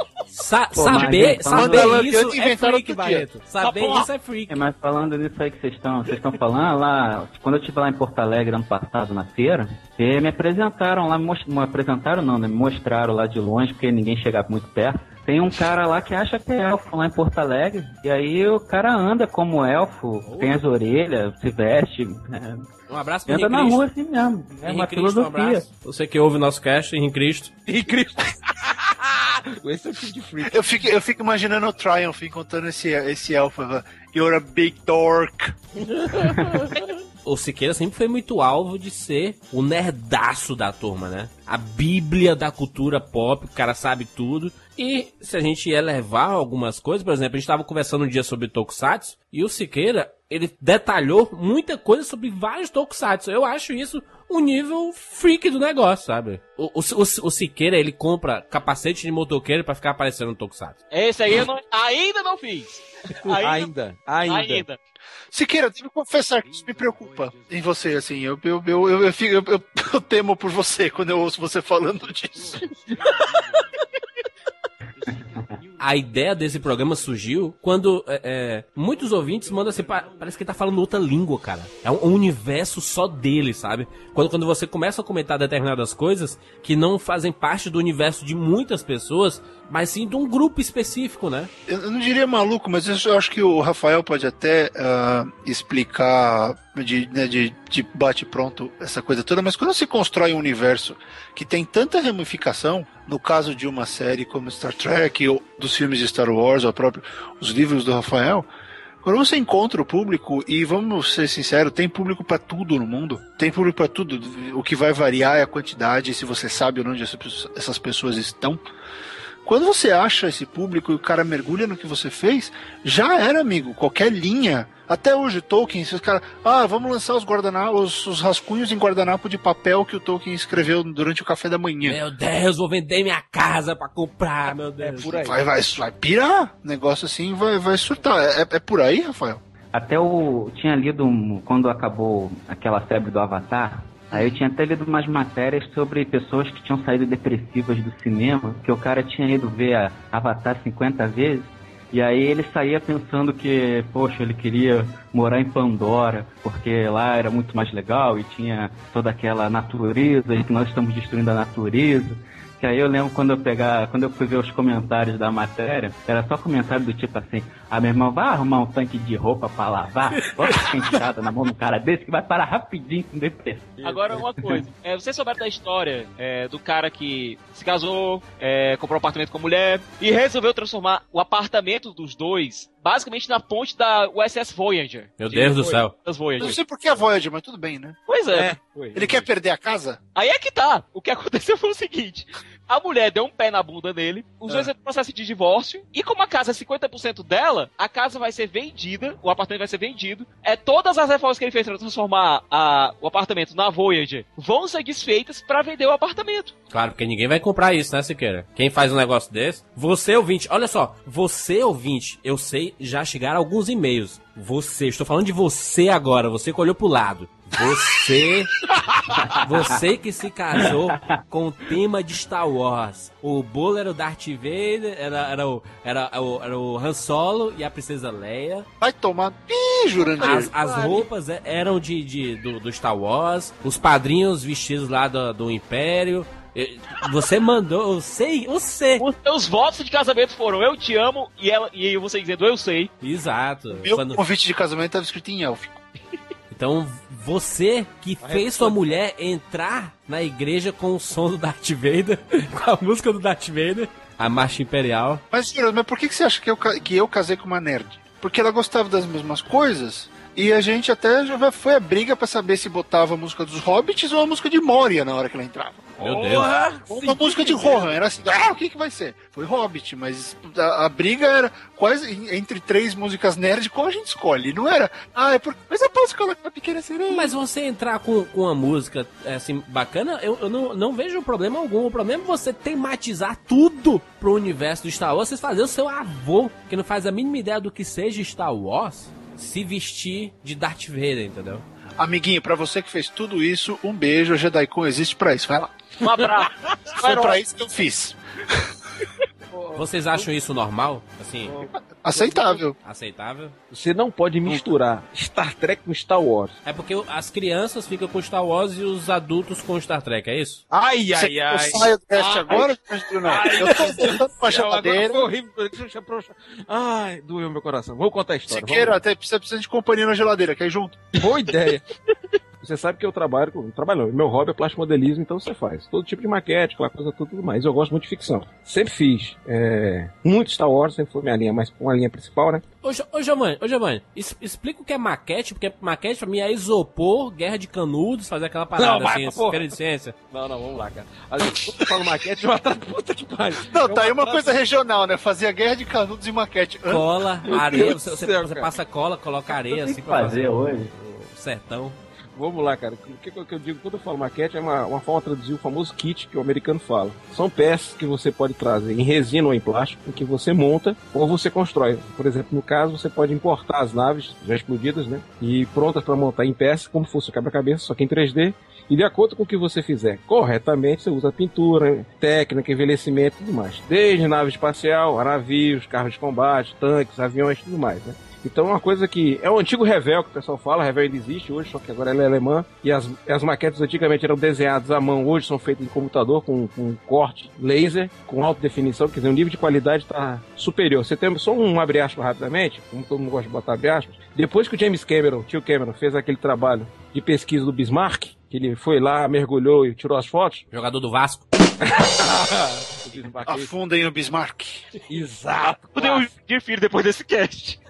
Sa Pô, saber mas- saber isso é freak. Barreto. Saber isso é freak. É, mas falando nisso aí que vocês estão, vocês estão falando, lá, quando eu estive lá em Porto Alegre ano passado na feira, eh, me apresentaram lá, me, mos- me apresentaram não, né, me mostraram lá de longe, porque ninguém chegava muito perto. Tem um cara lá que acha que é elfo lá em Porto Alegre, e aí o cara anda como elfo, tem as orelhas, se veste, é, Um abraço pro anda Henrique na Cristo. rua assim mesmo, é uma Henrique Cristo, um filosofia. abraço. Você que ouve o nosso cast, Henrique Cristo. E Cristo. Esse é o tipo de freak. Eu fico, eu fico imaginando o Triumph contando esse, esse elfo. You're a big dork. O Siqueira sempre foi muito alvo de ser o nerdaço da turma, né? A bíblia da cultura pop, o cara sabe tudo. E se a gente elevar algumas coisas, por exemplo, a gente tava conversando um dia sobre Tokusatsu, e o Siqueira, ele detalhou muita coisa sobre vários Tokusatsu. Eu acho isso um nível freak do negócio, sabe? O, o, o, o Siqueira, ele compra capacete de motoqueiro pra ficar aparecendo no Tokusatsu. Esse aí eu não- ainda não fiz. Ainda, ainda. Ainda. Siqueira, devo confessar que isso me preocupa em você, assim. Eu, eu, eu, eu, eu, fico- eu, eu- eu temo por você quando eu ouço você falando disso. a ideia desse programa surgiu quando é, é, muitos ouvintes mandam assim, pa- parece que ele tá falando outra língua, cara. É um, universo só dele, sabe? Quando, quando você começa a comentar determinadas coisas que não fazem parte do universo de muitas pessoas, mas sim de um grupo específico, né? Eu não diria maluco, mas eu acho que o Rafael pode até ah, explicar de, né, de, de bate-pronto, essa coisa toda, mas quando se constrói um universo que tem tanta ramificação, no caso de uma série como Star Trek, ou dos filmes de Star Wars, ou próprio os livros do Rafael, quando você encontra o público, e vamos ser sinceros, tem público para tudo no mundo. Tem público para tudo. O que vai variar é a quantidade, se você sabe onde essas pessoas estão. Quando você acha esse público e o cara mergulha no que você fez, já era, amigo. Qualquer linha. Até hoje, Tolkien, se os caras. Ah, vamos lançar os guardanapos, os rascunhos em guardanapo de papel que o Tolkien escreveu durante o café da manhã. Meu Deus, vou vender minha casa pra comprar, meu Deus. É por aí. Vai, vai, vai pirar. Negócio assim vai, vai surtar. É, é por aí, Rafael? Até o. Tinha lido um- quando acabou aquela febre do Avatar. Aí eu tinha até lido umas matérias sobre pessoas que tinham saído depressivas do cinema, que o cara tinha ido ver a Avatar 50 vezes. E aí ele saía pensando que, poxa, ele queria morar em Pandora, porque lá era muito mais legal e tinha toda aquela natureza, e que nós estamos destruindo a natureza. Que aí eu lembro quando eu pegar, quando eu fui ver os comentários da matéria, era só comentário do tipo assim, ah meu irmão, vai arrumar um tanque de roupa pra lavar, bota penteada na mão de um cara desse que vai parar rapidinho com depressão. Agora, uma coisa. É, vocês souberam da história é, do cara que se casou, é, comprou um apartamento com a mulher e resolveu transformar o apartamento dos dois basicamente na ponte da USS Voyager. Meu Deus do céu. Voyager. não sei por que a Voyager, mas tudo bem, né? Pois é. Ele quer perder a casa? Aí é que tá. O que aconteceu foi o seguinte: a mulher deu um pé na bunda dele, os dois entram no processo de divórcio, e como a casa é 50% dela, a casa vai ser vendida, o apartamento vai ser vendido. É todas as reformas que ele fez pra transformar a- o apartamento na Voyager vão ser desfeitas pra vender o apartamento. Claro, porque ninguém vai comprar isso, né, Siqueira? Quem faz um negócio desse? Você, ouvinte, olha só, você, ouvinte, eu sei, já chegaram alguns e-mails. Você, estou falando de você agora, você que olhou pro lado. Você, você que se casou com o tema de Star Wars. O bolo era o Darth Vader, era, era, o, era, o, era o Han Solo e a Princesa Leia. Vai tomar. Ih, Jurandir. As, as roupas é- eram de, de- do, do Star Wars, os padrinhos vestidos lá do, do Império. Você mandou, eu sei, você. Os seus votos de casamento foram eu te amo e, ela, e você dizendo eu sei. Exato. Meu Quando- convite de casamento estava escrito em élfico. Então, você que fez sua mulher entrar na igreja com o som do Darth Vader, com a música do Darth Vader, a marcha imperial. Mas, senhor, mas por que você acha que eu, que eu casei com uma nerd? Porque ela gostava das mesmas coisas e a gente até já foi a briga pra saber se botava a música dos Hobbits ou a música de Moria na hora que ela entrava. Meu Deus. Ou uma música de Rohan, era assim, ah, o que que vai ser? Foi Hobbit, mas a, a briga era quase en- entre três músicas nerd, qual a gente escolhe? Não era, ah, é porque, mas eu posso colocar a Pequena Sereia. Mas você entrar com, com uma música assim bacana, eu, eu não, não vejo problema algum. O problema é você tematizar tudo pro universo do Star Wars. Vocês fazer o seu avô, que não faz a mínima ideia do que seja Star Wars, se vestir de Darth Vader, entendeu? Amiguinho, pra você que fez tudo isso, um beijo, a JediCon existe pra isso, vai lá. Um abraço. Foi pra isso que eu fiz. Vocês acham isso normal? Assim, Aceitável. aceitável? Você não pode misturar Star Trek com Star Wars. É porque as crianças ficam com Star Wars e os adultos com Star Trek, é isso? Ai, Você eu saio do teste agora? Não, eu tô voltando pra Agora geladeira. foi horrível. Ai, doeu meu coração. Vou contar a história. Siqueira, até precisa, precisa de companhia na geladeira, quer ir junto? Boa ideia. Você sabe que eu trabalho com. Trabalho, meu hobby é plástico modelismo, então você faz. Todo tipo de maquete, aquela coisa tudo, tudo mais. Eu gosto muito de ficção. Sempre fiz. É, muito Star Wars, sempre foi minha linha, mas uma linha principal, né? Ô, ô Giovanni, ô Giovanni, explica o que é maquete, porque maquete pra mim é isopor, guerra de canudos, fazer aquela parada Não, vai assim, de ciência. Não, não, vamos lá, cara. Às vezes, quando eu falo maquete, eu atraso puta que pariu. Não, tá aí uma coisa regional, né? Fazia guerra de canudos e maquete. Cola, areia, você, do você- céu, você cara. passa cola, coloca areia Tem assim que pra fazer hoje. o sertão. Vamos lá, cara. O que, que eu- digo quando eu falo maquete é uma, uma forma de traduzir o famoso kit que o americano fala. São peças que você pode trazer em resina ou em plástico, que você monta ou você constrói. Por exemplo, no caso, você pode importar as naves já explodidas, né? E prontas para montar em peças, como fosse o quebra-cabeça, só que em 3D. E de acordo com o que você fizer corretamente, você usa pintura, técnica, envelhecimento e tudo mais. Desde nave espacial, navios, carros de combate, tanques, aviões, tudo mais, né? Então, uma coisa que é o antigo Revel que o pessoal fala, Revel ainda existe hoje, só que agora ela é alemã. E as, as maquetes antigamente eram desenhadas à mão, hoje são feitas em computador com, com corte laser, com alta definição, quer dizer, o nível de qualidade está superior. Você tem só um abre aspas rapidamente, como todo mundo gosta de botar abre aspas. Depois que o James Cameron, tio Cameron, fez aquele trabalho de pesquisa do Bismarck, que ele foi lá, mergulhou e tirou as fotos. Jogador do Vasco. Bismarck. Afundem o Bismarck. Exato. Fudeu o filho depois desse cast.